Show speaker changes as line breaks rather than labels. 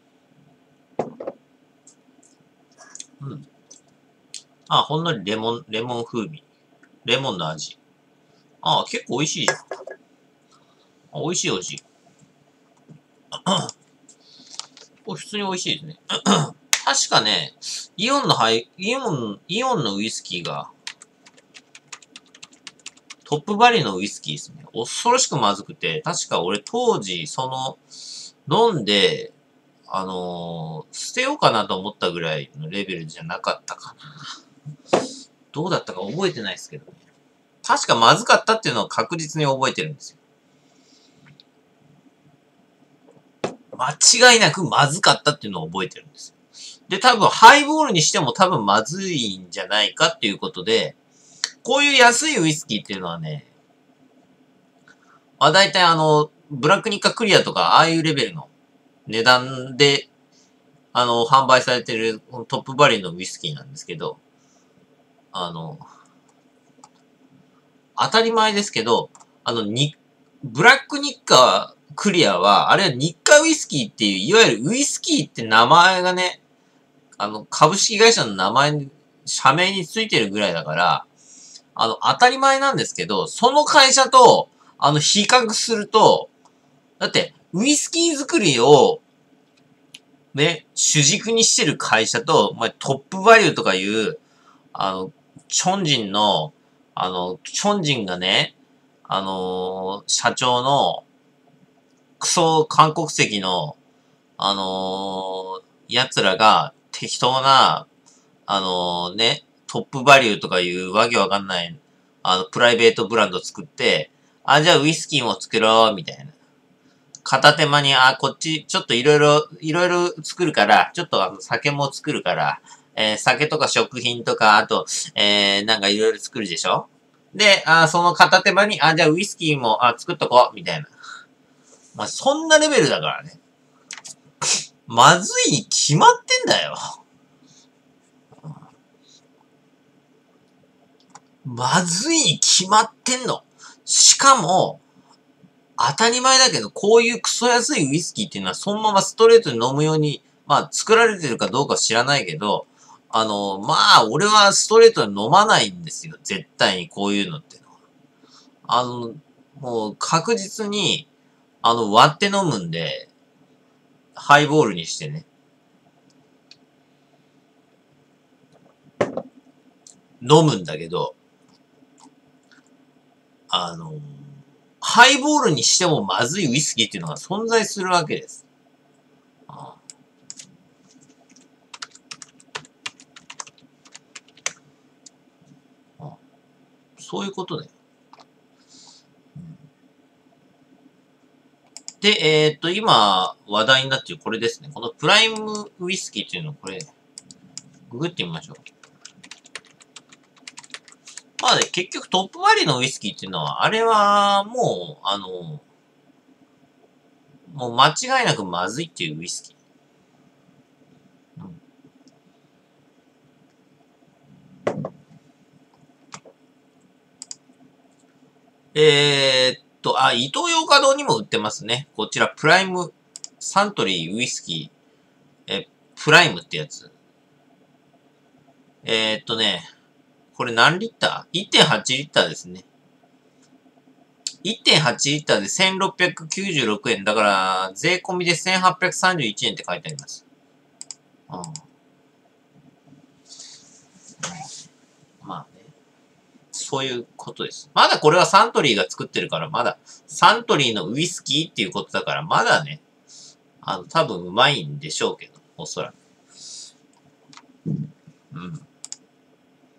あ、ほんのりレモン、レモン風味。レモンの味。あ、結構美味しいじゃん。美味しい美味しい。これ普通に美味しいですね。確かね、イオンのハイ、イオン、イオンのウイスキーが、トップバリューのウイスキーですね。恐ろしくまずくて、確か俺当時、その、飲んで、あのー、捨てようかなと思ったぐらいのレベルじゃなかったかな。どうだったか覚えてないですけどね。確かまずかったっていうのは確実に覚えてるんですよ。間違いなくまずかったっていうのを覚えてるんですよ。で、多分ハイボールにしても多分まずいんじゃないかっていうことで、こういう安いウイスキーっていうのはね、まあ大体あの、ブラックニッカクリアとか、ああいうレベルの値段で、あの、販売されてるトップバリューのウイスキーなんですけど、あの、当たり前ですけど、あの、に、ブラックニッカクリアは、あれは日課ウイスキーっていう、いわゆるウイスキーって名前がね、あの、株式会社の名前に、社名についてるぐらいだから、あの、当たり前なんですけど、その会社と、あの、比較すると、だって、ウイスキー作りを、ね、主軸にしてる会社と、まあ、トップバリューとかいう、あの、チョンジンの、あの、チョンジンがね、あのー、社長の、クソ韓国籍の、あのー、奴らが適当な、あのー、ね、トップバリューとかいうわけわかんない、あの、プライベートブランド作って、あ、じゃあウイスキーも作ろう、みたいな。片手間に、あ、こっち、ちょっといろいろ、いろいろ作るから、ちょっとあの、酒も作るから、えー、酒とか食品とか、あと、えー、なんかいろいろ作るでしょ？で、あ、その片手間に、あ、じゃあウイスキーも、あ、作っとこう、みたいな。まあ、そんなレベルだからね。まずいに決まってんだよ。まずいに決まってんの。しかも、当たり前だけど、こういうクソ安いウイスキーっていうのはそのままストレートに飲むように、まあ作られてるかどうか知らないけど、あの、まあ俺はストレートに飲まないんですよ。絶対にこういうのってのは。あの、もう確実に、あの、割って飲むんで、ハイボールにしてね。飲むんだけど、あの、ハイボールにしてもまずいウイスキーっていうのが存在するわけです。そういうことだよ。で、えっ、と、今話題になっているこれですね。このプライムウイスキーっていうのをこれ、ググってみましょう。まあね、結局トップバリのウイスキーっていうのは、あれはもう、あの、もう間違いなくまずいっていうウイスキー。えー、っと、あ、伊東洋華堂にも売ってますね。こちら、プライム、サントリーウイスキー、え、プライムってやつ。えー、っとね、これ何リッター ?1.8 リッターですね。1.8リッターで1696円。だから、税込みで1831円って書いてあります。うん。まあね。そういうことです。まだこれはサントリーが作ってるから、まだ、サントリーのウイスキーっていうことだから、まだね、あの、多分うまいんでしょうけど、おそらく。うん。